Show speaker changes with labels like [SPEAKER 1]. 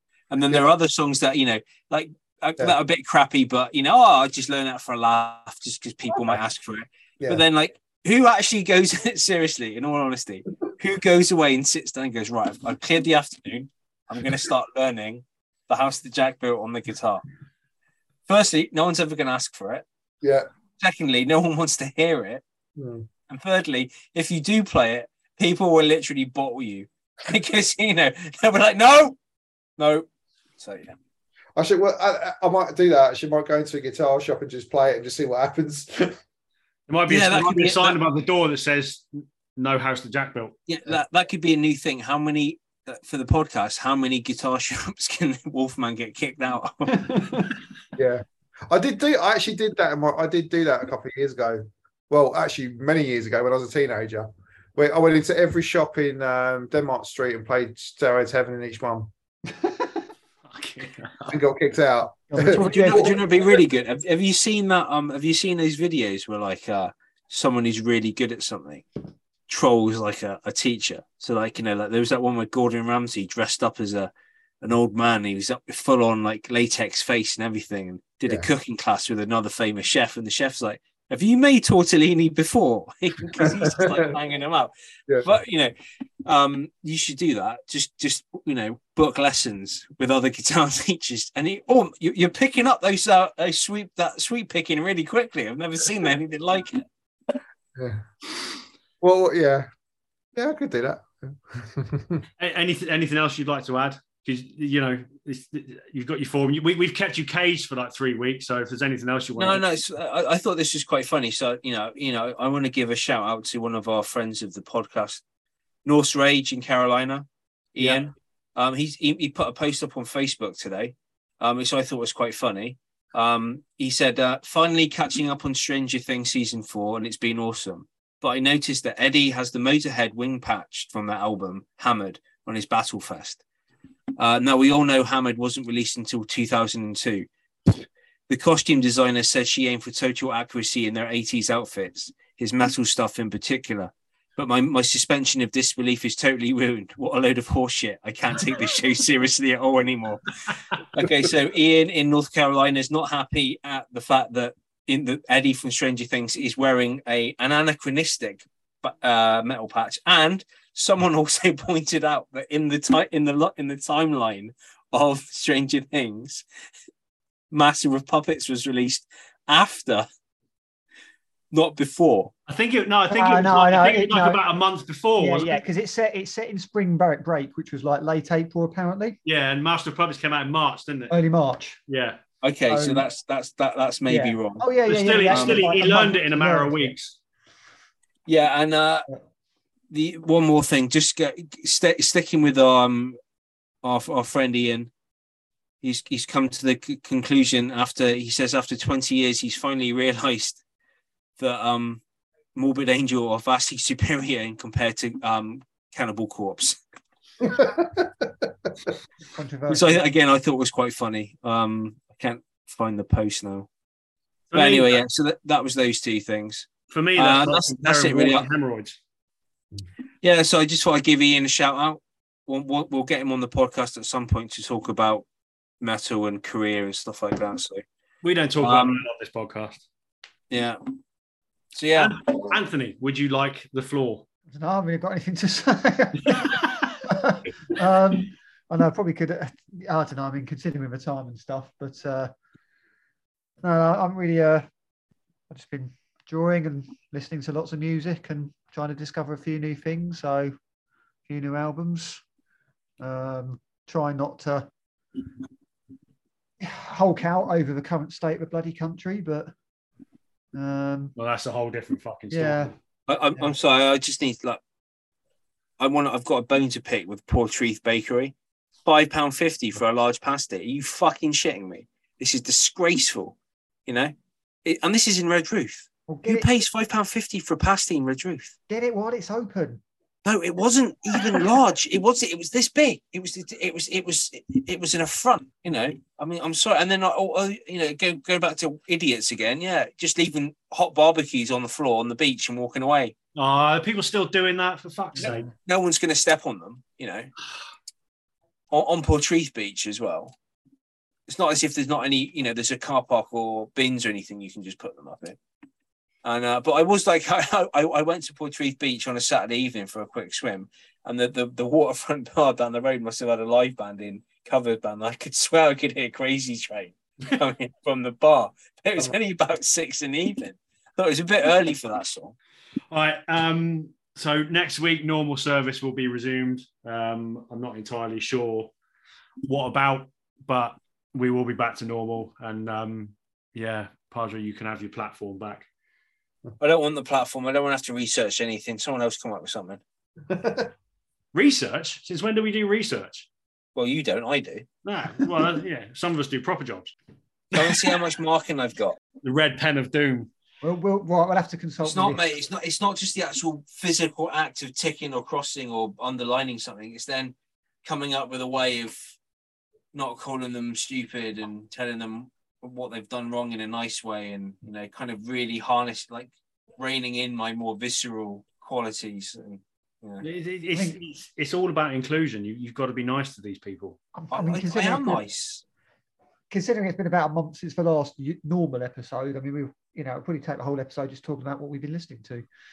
[SPEAKER 1] And then there are other songs that you know, like uh,
[SPEAKER 2] Yeah.
[SPEAKER 1] that are a bit crappy, but you know, oh, I just learn that for a laugh, just because people might ask for it.
[SPEAKER 2] yeah.
[SPEAKER 1] But then, like, who actually goes seriously? In all honesty, who goes away and sits down and goes, right, I've, cleared the afternoon. I'm going to start learning the house that Jack built on the guitar. Firstly, no one's ever going to ask for it.
[SPEAKER 2] yeah.
[SPEAKER 1] Secondly, no one wants to hear it.
[SPEAKER 2] Hmm.
[SPEAKER 1] And thirdly, if you do play it, people will literally bottle you because you know they'll be like, no, no. So yeah,
[SPEAKER 2] I should. Well, I, I I might do that. She might go into a guitar shop and just play it and just see what happens.
[SPEAKER 3] There might be,
[SPEAKER 1] Yeah,
[SPEAKER 3] a,
[SPEAKER 1] that
[SPEAKER 3] might be a sign
[SPEAKER 1] that-
[SPEAKER 3] above the door that says "No House the Jack built."
[SPEAKER 1] yeah, that that could be a new thing. How many uh, for the podcast? How many guitar shops can Wolfman get kicked out? of?
[SPEAKER 2] yeah, I did do. I actually did that. In my, I did do that a couple of years ago. Well, actually, many years ago when I was a teenager. Where I went into every shop in um, Denmark Street and played Stairway to Heaven in each one
[SPEAKER 3] Fucking hell.
[SPEAKER 2] and got kicked out.
[SPEAKER 1] do, you know, do you know be really good? Have, have you seen that? Um, have you seen those videos where like uh someone who's really good at something trolls like a, a teacher? So like you know, like there was that one where Gordon Ramsay dressed up as a an old man. He was up full on like latex face and everything, and did a cooking class with another famous chef. And the chef's like, "Have you made tortellini before?" Because he's just like banging them up.
[SPEAKER 2] Yeah.
[SPEAKER 1] But you know, um, you should do that. Just, just you know, book lessons with other guitar teachers, and you, oh, you, you're picking up those uh, those sweep that sweep picking really quickly. I've never seen anything like it.
[SPEAKER 2] Yeah. Well, yeah, yeah, I could do that.
[SPEAKER 3] A- Anything, anything else you'd like to add? Because you know it's, you've got your form. We, we've kept you caged for like three weeks. So if there's anything else you want,
[SPEAKER 1] No, no, it's, I, I thought this was quite funny. So you know, you know, I want to give a shout out to one of our friends of the podcast, Norse Rage in Carolina, Ian. Um, he's he, he put a post up on Facebook today, um, which I thought was quite funny. Um, he said, uh, "Finally catching up on Stranger Things season four, and it's been awesome." But I noticed that Eddie has the Motorhead wing patch from that album, Hammered, on his battle vest. Uh, now we all know Hammered wasn't released until 2002. The costume designer said she aimed for total accuracy in their 80s outfits, his metal stuff in particular. But my, my suspension of disbelief is totally ruined. What a load of horseshit. I can't take this show seriously at all anymore. Okay, so Ian in North Carolina is not happy at the fact that in the Eddie from Stranger Things is wearing a an anachronistic uh, metal patch, and someone also pointed out that in the ti- in the lo- in the timeline of Stranger Things, Master of Puppets was released after, not before.
[SPEAKER 3] I think it. No, I think
[SPEAKER 4] No,
[SPEAKER 3] it was
[SPEAKER 4] no,
[SPEAKER 3] like,
[SPEAKER 4] no,
[SPEAKER 3] I think it
[SPEAKER 4] it-
[SPEAKER 3] like
[SPEAKER 4] no.
[SPEAKER 3] about a month before,
[SPEAKER 4] yeah,
[SPEAKER 3] wasn't
[SPEAKER 4] yeah,
[SPEAKER 3] it?
[SPEAKER 4] because it's set it's set in spring break, break, which was like late April apparently,
[SPEAKER 3] Yeah, and Master of Puppets came out in March, didn't it?
[SPEAKER 4] early March.
[SPEAKER 3] Yeah,
[SPEAKER 1] Okay, so
[SPEAKER 4] Um,
[SPEAKER 1] that's that's that that's maybe
[SPEAKER 4] yeah.
[SPEAKER 1] wrong.
[SPEAKER 4] Oh yeah,
[SPEAKER 3] but
[SPEAKER 4] yeah,
[SPEAKER 3] still,
[SPEAKER 4] yeah.
[SPEAKER 3] he,
[SPEAKER 4] yeah.
[SPEAKER 3] still he,
[SPEAKER 4] Like
[SPEAKER 3] he learned
[SPEAKER 4] month
[SPEAKER 3] it in a matter of weeks.
[SPEAKER 1] Yeah, and uh the one more thing, just get, st- sticking with um our our friend Ian. He's he's come to the c- conclusion after he says after 20 years he's finally realised that um Morbid Angel are vastly superior in compared to um Cannibal Corpse.
[SPEAKER 4] Controversial.
[SPEAKER 1] So again, I thought was quite funny. Um, I can't find the post now.
[SPEAKER 3] For
[SPEAKER 1] But
[SPEAKER 3] me,
[SPEAKER 1] anyway, yeah. So that, that was those two things.
[SPEAKER 3] For me,
[SPEAKER 1] Uh,
[SPEAKER 3] that's,
[SPEAKER 1] that's- it, really.
[SPEAKER 3] Hemorrhoids.
[SPEAKER 1] Yeah. So I just thought I'd give Ian a shout out. We'll, we'll, we'll get him on the podcast at some point to talk about metal and career and stuff like that. So
[SPEAKER 3] We don't talk about
[SPEAKER 1] Um,
[SPEAKER 3] that on this podcast.
[SPEAKER 1] yeah. So yeah.
[SPEAKER 3] Anthony, would you like the floor?
[SPEAKER 4] I don't know, I haven't really got anything to say. um, I know I probably could. uh, I don't know. I mean, considering my time and stuff, but uh, no, I'm really. Uh, I've just been drawing and listening to lots of music and trying to discover a few new things. So, a few new albums. Um, trying not to hulk out over the current state of the bloody country, but um,
[SPEAKER 3] Well, that's a whole different fucking story.
[SPEAKER 4] yeah,
[SPEAKER 1] I, I'm, I'm sorry. I just need like, I want. I've got a bone to pick with Portreath Bakery. Five pound fifty for a large pasta. Are you fucking shitting me? This is disgraceful. You know, it, and this is in Redruth.
[SPEAKER 4] Well,
[SPEAKER 1] Who
[SPEAKER 4] it,
[SPEAKER 1] pays five pound fifty for a pasty in Redruth?
[SPEAKER 4] get it while it's open.
[SPEAKER 1] No, it wasn't even large. It was. It was this big. It was. It was. It was. It was an affront. You know. I mean, I'm sorry. And then, oh, oh, you know, go go back to idiots again. Yeah, just leaving hot barbecues on the floor on the beach and walking away.
[SPEAKER 3] Oh, are people still doing that for fuck's
[SPEAKER 1] No.
[SPEAKER 3] sake?
[SPEAKER 1] no one's going to step on them, you know. On, on Portreath Beach as well. It's not as if there's not any, you know, there's a car park or bins or anything you can just put them up in. And uh, but I was like, I, I, I went to Portreath Beach on a Saturday evening for a quick swim, and the, the the waterfront bar down the road must have had a live band in, covered band. I could swear I could hear Crazy Train coming from the bar. It was only about six in the evening. I thought it was a bit early for that song.
[SPEAKER 3] All right. Um, so next week, normal service will be resumed. Um, I'm not entirely sure what about, but we will be back to normal. And um, yeah, Padre, you can have your platform back.
[SPEAKER 1] I don't want the platform. I don't want to have to research anything. Someone else come up with something.
[SPEAKER 3] Research? Since when do we do research?
[SPEAKER 1] Well, you don't. I do.
[SPEAKER 3] No. Well, yeah, some of us do proper jobs.
[SPEAKER 1] Go and see how much marking I've got.
[SPEAKER 3] The red pen of doom.
[SPEAKER 4] We'll, we'll, right, we'll have to consult.
[SPEAKER 1] It's not,
[SPEAKER 4] with
[SPEAKER 1] mate. It's not. It's not just the actual physical act of ticking or crossing or underlining something. It's then coming up with a way of not calling them stupid and telling them what they've done wrong in a nice way, and you know, kind of really harness, like reining in my more visceral qualities. And, you know.
[SPEAKER 3] It- it- it's, it's, it's all about inclusion. You, you've got to be nice to these people.
[SPEAKER 4] I,
[SPEAKER 1] I,
[SPEAKER 4] mean,
[SPEAKER 1] I, I
[SPEAKER 4] considering
[SPEAKER 1] am
[SPEAKER 4] it's been-
[SPEAKER 1] nice.
[SPEAKER 4] Considering it's been about a month since the last normal episode, I mean, we, you know, it'll probably take the whole episode just talking about what we've been listening to.